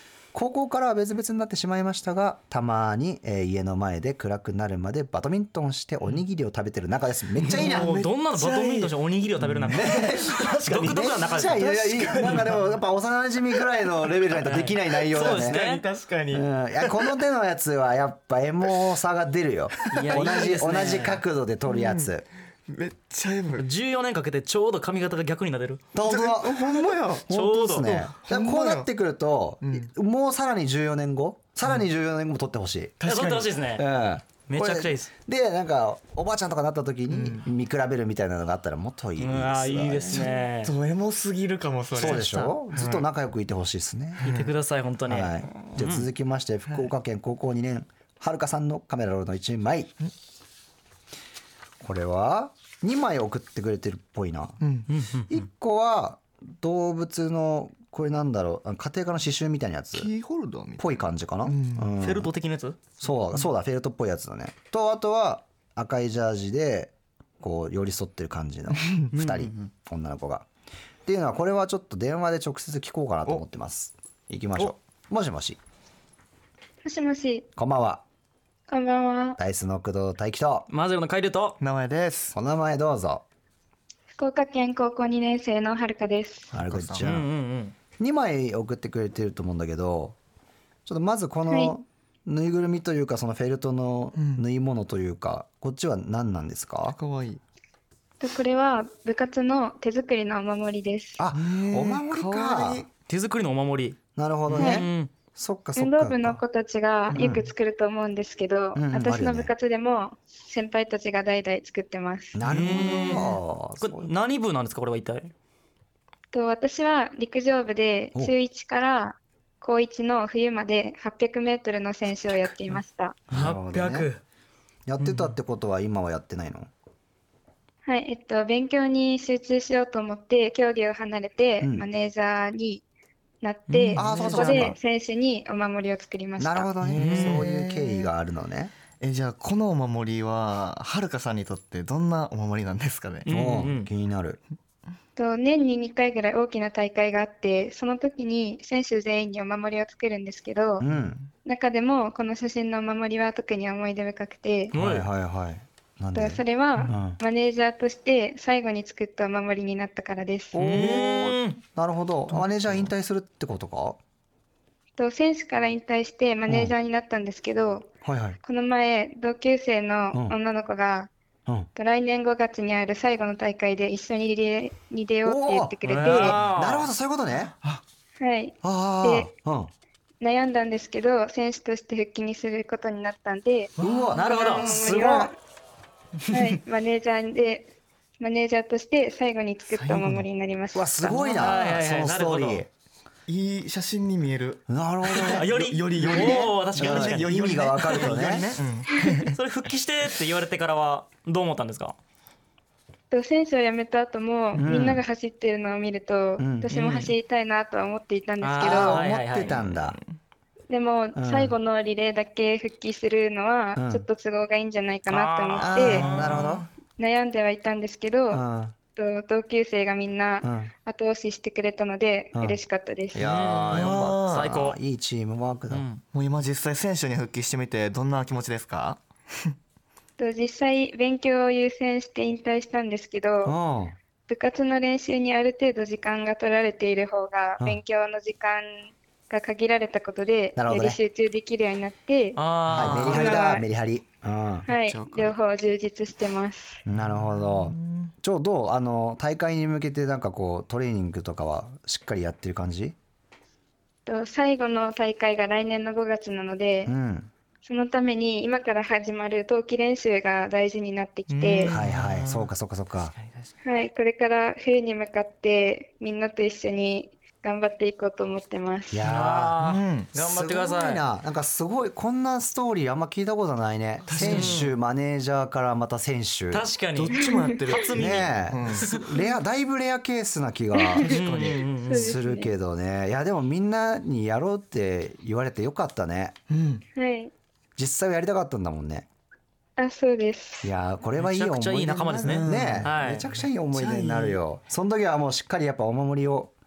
高校からは別々になってしまいましたがたまに、えー家の前で暗くなるまでバドミントンしておにぎりを食べてる中ですめっちゃいいなもうどんなのバドミントンしておにぎりを食べるなんか 独特な中めっちですゃいいいやいやなんかでもやっぱ幼馴染ぐらいのレベルじゃないとできない内容だそうよですねね確かにうん、いやこの手のやつはやっぱエモさが出るよいや同いいじです同ねじ角度で撮るやつ、めっちゃエブ14年かけてちょうど髪型が逆になれるどうぞ ほんまやちょう本当どですね。だからこうなってくると、もうさらに14年後、さらに14年後も撮ってほしい。いや撮ってほしいですねうんめちゃくちゃいいです。これでなんかおばあちゃんとかなった時に見比べるみたいなのがあったらもっといいですうわわいいですねドエモすぎるかもそれそうでしょ。ずっと仲良くいてほしいですね。見てください本当にはい。じゃあ続きまして福岡県高校2年はるかさんのカメラロールの1枚。これは2枚送ってくれてるっぽいな。1個は動物のこれなんだろうあの家庭科の刺繍みたいなやつ。キーホルダーみったいぽい感じかな、うんフェルト的なやつそうだそうだフェルトっぽいやつだねとあとは赤いジャージでこう寄り添ってる感 じの2人女の子がっていうのはこれはちょっと電話で直接聞こうかなと思ってます行きましょうもしもしもしもし、こんばんはこんばんは。ダイスの工藤大輝とマゼロの海流とな名前ですお名前どうぞ福岡県高校2年生のはるかです。はるかちうゃんうんんうん2枚送ってくれてると思うんだけどちょっとまずこはいのぬいぐるみというかそのフェルトの縫い物というか、こっちは何なんですかかわいいとこれは部活の手作りのお守りです。あ、お守りかわいい手作りのお守りなるほどうね、んそっかそっ運か動部の子たちがよく作ると思うんですけど、うんうんあ私るよのね部活でも先輩たちが代々作ってます。なるほどこれ何部なんですかこれは一体と私は陸上部でお中1から高1の冬まで800メートルの選手をやっていました。なるほどね800やってたってことは今はやってないの、はい、えっと、勉強に集中しようと思って、競技を離れて、うんマネージャーになって、うんあーそうそそうこそうで選手にお守りを作りましなるた。ほどねそういう経緯があるのねえじゃあこのお守りははるかさんにとってどんなお守りなんですかねうんおううんうん気になると年に2回ぐらい大きな大会があって、その時に選手全員にお守りを作るんですけどう、ん中でもこの写真のお守りは特に思い出深くて、うんはいはいはいなんとでそれはうマネージャーとして最後に作ったお守りになったからです。うんなるほどマネージャー引退するってことかと選手から引退してマネージャーになったんですけど、はいはいこの前同級生うんの女の子が、うんと来年5月にある最後の大会で一緒にリレーに出ようって言ってくれて、おーうわはあーなるほどそういうことねい、あであうん悩んだんですけど選手として復帰にすることになったん で、うわなるほこのど守りは、はい、マネージャーでマネージャーとして最後に作ったお守りになりましうわすた。ごいはいはいなはいそのストーリなるーいい写真に見えるなるほどあねよりよりよよりりねおー確かに確かにより意味がわかるよねそれ復帰してって言われてからはどう思ったんですかと選手を辞めた後も、んみんなが走ってるのを見ると、うん私も走りたいなとは思っていたんですけあーど、あー思ってたんだでもん最後のリレーだけ復帰するのうんはちょっと都合がいいんじゃないかなと思ってあーなるほど悩んではいたんですけど、うんと同級生がみんうなん後押ししてくれたのでうん嬉しかったです。いやーよかった最高いいチームワークだ、うんもう今実際選手に復帰してみてどんな気持ちですかと実際勉強を優先して引退したんですけどうん部活の練習にある程度時間が取られている方がうん勉強の時間が限られたことでなるほよどねり集中できるようになっはい、メて、リあハリはだ、いメリハリ。うはい、両方充実してます。ん。なるほど。ちょうどうあの大会に向けてなんかこうトレーニングとかはしっかりやってる感じ？と最後の大会が来年の5月なのでう、ん。そのために今から始まる冬季練習が大事になってきて、はいはい。そうかそうかそうか。はい、これから冬に向かってみんなと一緒に頑張っていこうと思ってます。いあやあーうんー。頑張ってくだすさごいいな。なんかすごいこんなストーリーあんま聞いたことないね。選手マネージャーからまた選手。確かどっにちもやってる初耳ねえ、レアだいぶレアケースな気 がうんうんうんするけどね。いやでもみんなにやろうって言われてよかったね。うんはい、実際はやりたかったんだもんね。あ、そうです。いやーこれはいいめちゃ思いく出ちゃいい仲間ですねになるねえ、はいめちゃくちゃいい思い出になるよその時はもうしっかりやっぱお守りを